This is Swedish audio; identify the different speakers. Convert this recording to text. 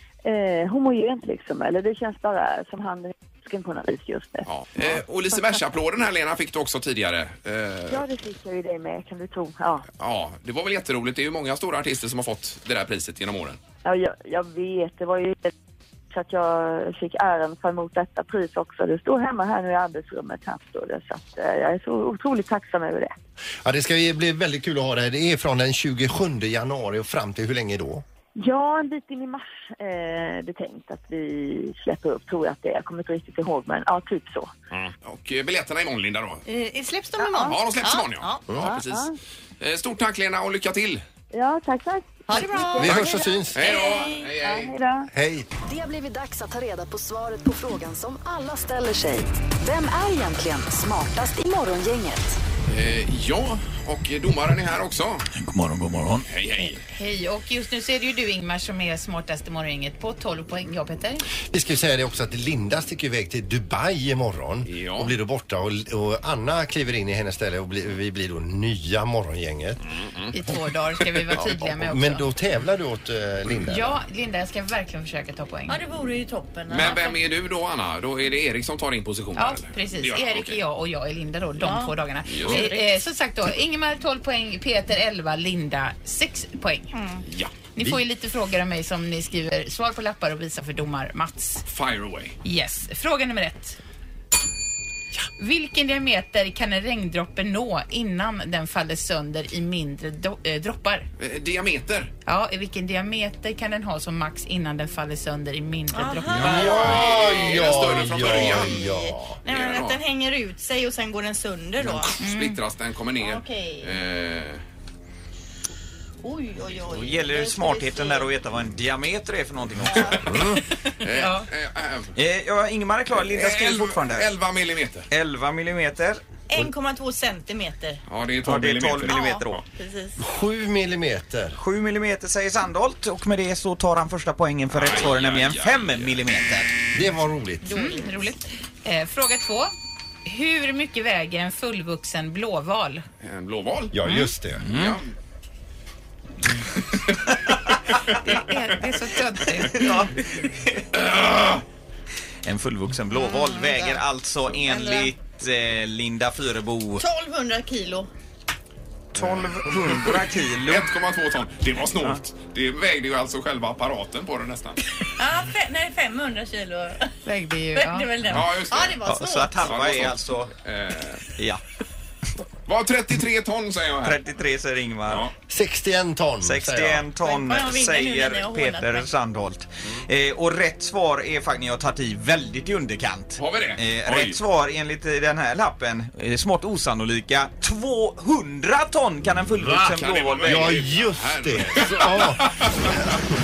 Speaker 1: eh, homogent liksom. Eller det känns bara som handen i fisken på något vis just nu.
Speaker 2: Ja. Eh, och Lisebergsapplåden här Lena fick du också tidigare. Eh,
Speaker 1: Ja, det fick jag ju dig med kan du tro. Ja.
Speaker 2: ja, det var väl jätteroligt. Det är ju många stora artister som har fått det där priset genom åren.
Speaker 1: Ja, jag, jag vet, det var ju så att jag fick äran att ta emot detta pris också. Det står hemma här nu i arbetsrummet. Här står det, så att, eh, jag är så otroligt tacksam över det.
Speaker 3: Ja, det ska ju bli väldigt kul att ha det här. Det är från den 27 januari och fram till hur länge då?
Speaker 1: Ja, en bit in i mars eh, det är tänkt att vi släpper upp, tror jag att det är. Jag kommer inte riktigt ihåg, men ja, typ så.
Speaker 2: Och eh, biljetterna imorgon Linda då?
Speaker 4: Eh, släpps de imorgon?
Speaker 2: Ja, de släpps imorgon ja.
Speaker 4: ja.
Speaker 2: Ja, precis. Eh, Stort tack Lena och lycka till!
Speaker 1: Ja, tack, tack.
Speaker 4: Ha det bra!
Speaker 3: Vi hörs och syns.
Speaker 2: Hej då!
Speaker 5: Hej,
Speaker 1: hej då!
Speaker 3: Hej!
Speaker 5: Det har blivit dags att ta reda på svaret på frågan som alla ställer sig. Vem är egentligen smartast i Morgongänget?
Speaker 2: Eh, ja, och domaren är här också.
Speaker 6: God morgon, god morgon.
Speaker 2: Hej, hej.
Speaker 7: Hej, och just nu så är det ju du Ingmar som är smartast i morgongänget på 12 poäng. Jag Peter?
Speaker 3: Vi ska ju säga det också att Linda sticker iväg till Dubai imorgon och blir då borta och, och Anna kliver in i hennes ställe och bli, vi blir då nya morgongänget.
Speaker 2: Mm.
Speaker 7: I två dagar ska vi vara tydliga med också.
Speaker 3: Men då tävlar du åt eh, Linda?
Speaker 7: Ja, Linda, jag ska verkligen försöka ta poäng. Ja,
Speaker 4: det vore ju toppen.
Speaker 2: Men vem är du då Anna? Då är det Erik som tar din position
Speaker 7: Ja,
Speaker 2: här, eller?
Speaker 7: precis.
Speaker 2: Ja,
Speaker 7: Erik
Speaker 2: okej.
Speaker 7: är jag och jag är Linda då, de
Speaker 2: Ja.
Speaker 7: två dagarna.
Speaker 2: Just
Speaker 7: Eh,
Speaker 2: det.
Speaker 7: eh, som sagt då, Ingemar 12 poäng, Peter 11, Linda 6 poäng.
Speaker 2: Ja.
Speaker 7: Ni får ju lite frågor av mig som ni skriver svar på lappar och visar för domar Mats.
Speaker 2: Fire away.
Speaker 7: Yes. Fråga nummer ett. Vilken diameter kan en regndroppe nå innan den faller sönder i mindre do- eh, droppar?
Speaker 2: Eh, diameter.
Speaker 7: Ja, i vilken diameter kan den ha som max innan den faller sönder i mindre droppar?
Speaker 2: Den större från början.
Speaker 4: Nej, men att den hänger ut sig och sen går den sönder då.
Speaker 2: Splittras den, kommer ner.
Speaker 4: Okej.
Speaker 2: Eh,
Speaker 4: Oj, oj, oj.
Speaker 8: Då gäller ju smartheten där att veta vad en diameter är för någonting också.
Speaker 2: Ja.
Speaker 8: Eh, ja, Ingemar är klar. Linda skriver
Speaker 2: Elva-
Speaker 8: fortfarande.
Speaker 2: 11 millimeter.
Speaker 8: 11 millimeter.
Speaker 4: 1,2 centimeter.
Speaker 2: Ja, det är
Speaker 8: 12
Speaker 2: millimeter.
Speaker 8: millimeter då.
Speaker 4: Precis.
Speaker 8: 7 millimeter. 7 millimeter säger Sandholt och med det så tar han första poängen för rätt svar, nämligen 5 millimeter.
Speaker 3: Det var roligt.
Speaker 7: Då är det inte Mm, roligt. Eh, fråga två. Hur mycket väger en fullvuxen blåval?
Speaker 2: En blåval?
Speaker 3: Ja, just det.
Speaker 2: Ja.
Speaker 7: Det är, det är så töntigt.
Speaker 8: En fullvuxen blåval väger alltså enligt eh, Linda Fyrebo
Speaker 4: 1200 kilo.
Speaker 8: 1200 kilo.
Speaker 2: 1,2 ton. Det var snålt. Det vägde ju alltså själva apparaten på den nästan.
Speaker 4: Ja, fe- nej, 500 kilo.
Speaker 7: Vägde ju...
Speaker 4: Vägde väl den.
Speaker 2: Ja, just det.
Speaker 4: Ja, det var
Speaker 8: så att
Speaker 4: snålt.
Speaker 2: Ja, det var
Speaker 8: halva är
Speaker 2: snålt.
Speaker 8: alltså... Ja.
Speaker 2: Eh, Var 33 ton säger jag här.
Speaker 8: 33 säger Ingmar.
Speaker 3: 61 ton. säger jag.
Speaker 8: 61 ton
Speaker 3: Vad jag vinner nu när jag
Speaker 8: säger
Speaker 3: har
Speaker 8: Peter
Speaker 3: hånat mig.
Speaker 8: Sandholt. Eh, och rätt svar är faktiskt, ni har tagit i väldigt i underkant.
Speaker 2: Har vi det?
Speaker 8: Eh,
Speaker 2: Oj.
Speaker 8: rätt svar enligt eh, den här lappen, eh, smått osannolika, 200 ton kan en fullvuxen
Speaker 2: Kan det vara
Speaker 8: blåval
Speaker 2: möjligt?
Speaker 8: väga.
Speaker 2: Ja.